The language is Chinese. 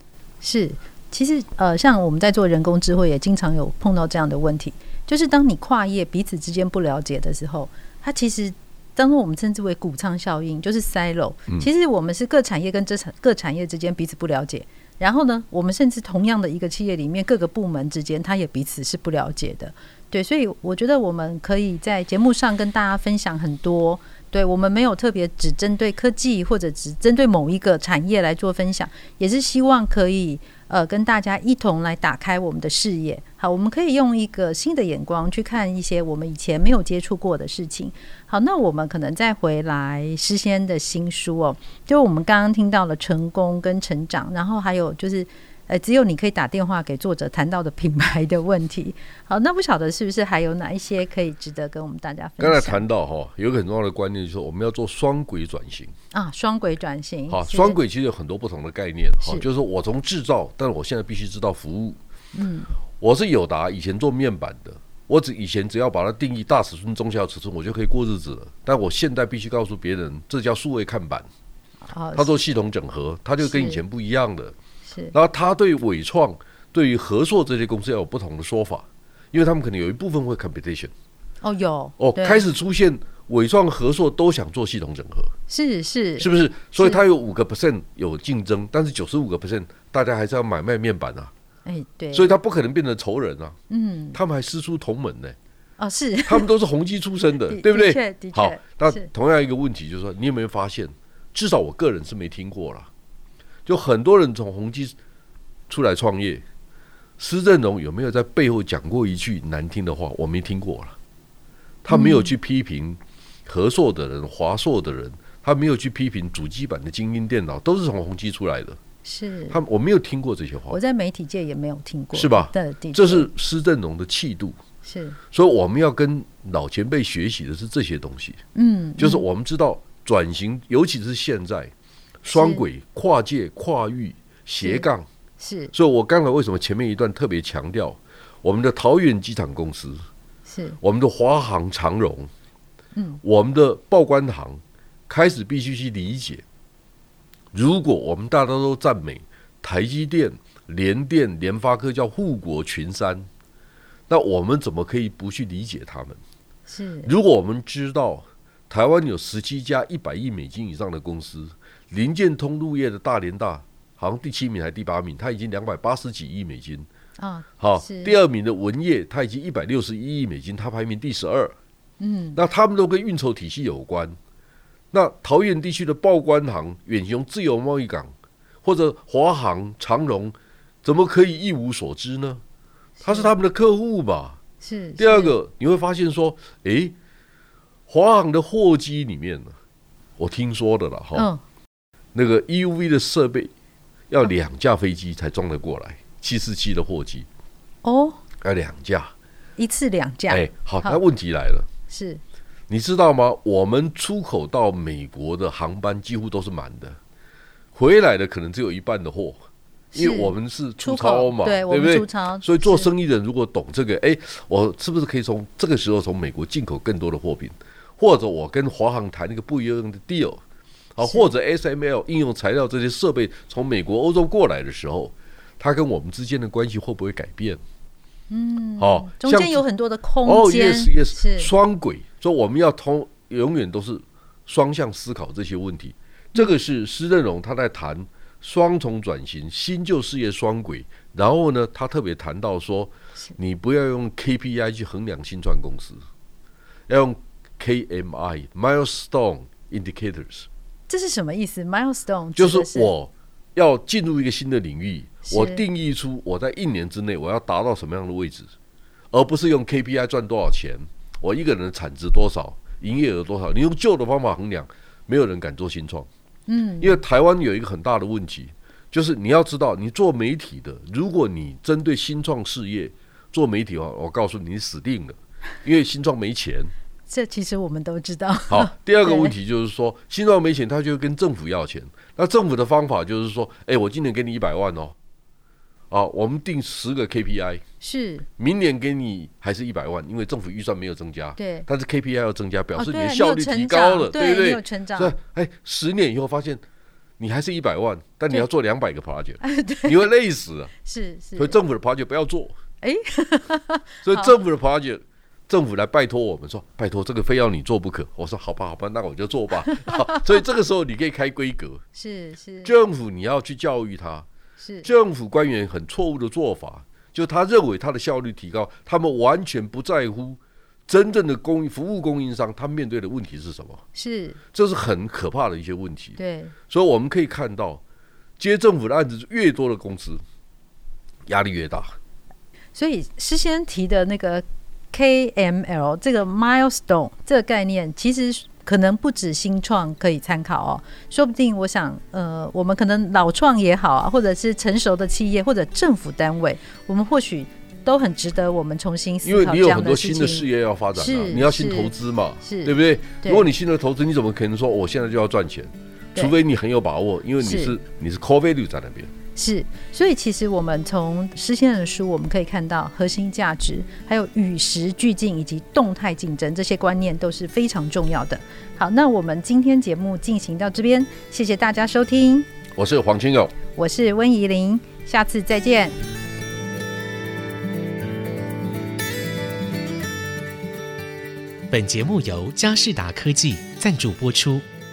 是，其实呃，像我们在做人工智慧，也经常有碰到这样的问题，就是当你跨业彼此之间不了解的时候，它其实当中我们称之为谷仓效应，就是 silo。其实我们是各产业跟这产各产业之间彼此不了解，然后呢，我们甚至同样的一个企业里面各个部门之间，它也彼此是不了解的。对，所以我觉得我们可以在节目上跟大家分享很多。对我们没有特别只针对科技或者只针对某一个产业来做分享，也是希望可以呃跟大家一同来打开我们的视野。好，我们可以用一个新的眼光去看一些我们以前没有接触过的事情。好，那我们可能再回来诗仙的新书哦，就我们刚刚听到了成功跟成长，然后还有就是。呃，只有你可以打电话给作者谈到的品牌的问题。好，那不晓得是不是还有哪一些可以值得跟我们大家分刚享？才谈到哈，有一个很重要的观念，就是我们要做双轨转型。啊，双轨转型。好，是双轨其实有很多不同的概念哈，是就是说我从制造，但我现在必须知道服务。嗯，我是友达以前做面板的，我只以前只要把它定义大尺寸、中小尺寸，我就可以过日子了。但我现在必须告诉别人，这叫数位看板，哦，它做系统整合，它就跟是以前不一样的。是然后他对伟创、对于和硕这些公司要有不同的说法，因为他们可能有一部分会 competition 哦，有哦，对开始出现伟创、和硕都想做系统整合，是是是不是？所以它有五个 percent 有竞争，但是九十五个 percent 大家还是要买卖面板啊，哎对，所以以它不可能变成仇人啊，嗯他们还师出同门呢、哦是 他们都是宏基出身的的，对不对？的确的确好，那是同样一个问题就是说，你有没有发现，至少我个人是没听过啦，就很多人从宏基出来创业，施正荣有没有在背后讲过一句难听的话？我没听过了。他没有去批评和硕的人、华硕的人，他没有去批评主机板的精英电脑，都是从宏基出来的。是，他我没有听过这些话我，在媒体界也没有听过，是吧对，的确这是施正荣的气度。是所以我们要跟老前辈学习的是这些东西。嗯就是我们知道转型，尤其是现在双轨、跨界、跨域、斜杠，是所以我刚才为什么前面一段特别强调我们的桃园机场公司、是我们的华航长荣，嗯，我们的报关行开始必须去理解，如果我们大家都赞美台积电、联电、联发科叫护国群山，那我们怎么可以不去理解他们？是如果我们知道台湾有十七家一百亿美金以上的公司，零件通路业的大连大好像第七名还是第八名，它已经两百八十几亿美金。啊好是，第二名的文业，它已经一百六十一亿美金，它排名第十二。嗯，那他们都跟运筹体系有关。那桃园地区的报关行、远雄自由贸易港或者华航、长荣，怎么可以一无所知呢？他是他们的客户吧？是第二个，你会发现说，诶，华航的货机里面呢，我听说的了是哈，嗯那个 EUV 的设备要两架飞机才装得过来，七四七的货机哦要两架。一次两架哎，好，好那问题来了，是你知道吗？我们出口到美国的航班几乎都是满的，回来的可能只有一半的货。因为是我们是出出口超嘛，对我不们对出？超，所以做是生意的人如果懂这个，哎，我是不是可以从这个时候从美国进口更多的货品，或者我跟华航谈一个不一样的 deal 啊，是或者 SML 应用材料这些设备从美国、欧洲过来的时候，它跟我们之间的关系会不会改变？嗯，好、中像间有很多的空哦间，yes yes，是双轨，所以我们要通，永远都是双向思考这些问题。这个是施正荣他在谈双重转型、新旧事业双轨，然后呢，他特别谈到说，你不要用 KPI 去衡量新创公司，要用 KMI milestone indicators，这是什么意思？milestone 就指的是我要进入一个新的领域，是我定义出我在一年之内我要达到什么样的位置，而不是用 KPI 赚多少钱，我一个人的产值多少，营业额多少。你用旧的方法衡量，没有人敢做新创。嗯因为台湾有一个很大的问题，就是你要知道，你做媒体的，如果你针对新创事业做媒体的话，我告诉你，你死定了，因为新创没钱。这其实我们都知道，好，第二个啊对问题就是说，新创没钱，他就跟政府要钱。那政府的方法就是说，哎、我今年给你一百万哦，啊，我们定十个 KPI， 是 明年给你还是一百万，因为政府预算没有增加，对但是 KPI 要增加，表哦示你对的你效有率成提高长了，对不你对？有成长是吧哎，十年以后发现你还是一百万，但你对要做两百个 project，你会累死啊。是是所以，政府的 project 不要做，哎， 所以政府的 project 政府来拜托我们说，拜托这个非要你做不可。我说好吧，好吧，那我就 做吧。好所以这个时候你可以开规格，是是政府你要去教育他，是政府官员很错误的做法，就他认为他的效率提高，他们完全不在乎真正的供应服务供应商他面对的问题是什么，是，这是很可怕的一些问题。对，所以我们可以看到，接政府的案子越多的公司，压力越大。所以诗先提的那个 KML 这个 milestone 这个概念，其实可能不止新创可以参考哦，说不定我想，呃，我们可能老创也好啊，或者是成熟的企业或者政府单位，我们或许都很值得我们重新思因为考你这有样很多事新的事情。业要发展啊是，你要新是投资嘛，是对不对？对如果你新的投资，你怎么可能说我现在就要赚钱？对除非你很有把握，因为你是是你是 core value 在那边。是，所以其实我们从诗先生的书，我们可以看到核心价值，还有与时俱进以及动态竞争这些观念都是非常重要的。好，那我们今天节目进行到这边，谢谢大家收听。我是黄清勇。我是温怡玲，下次再见。本节目由佳士达科技赞助播出。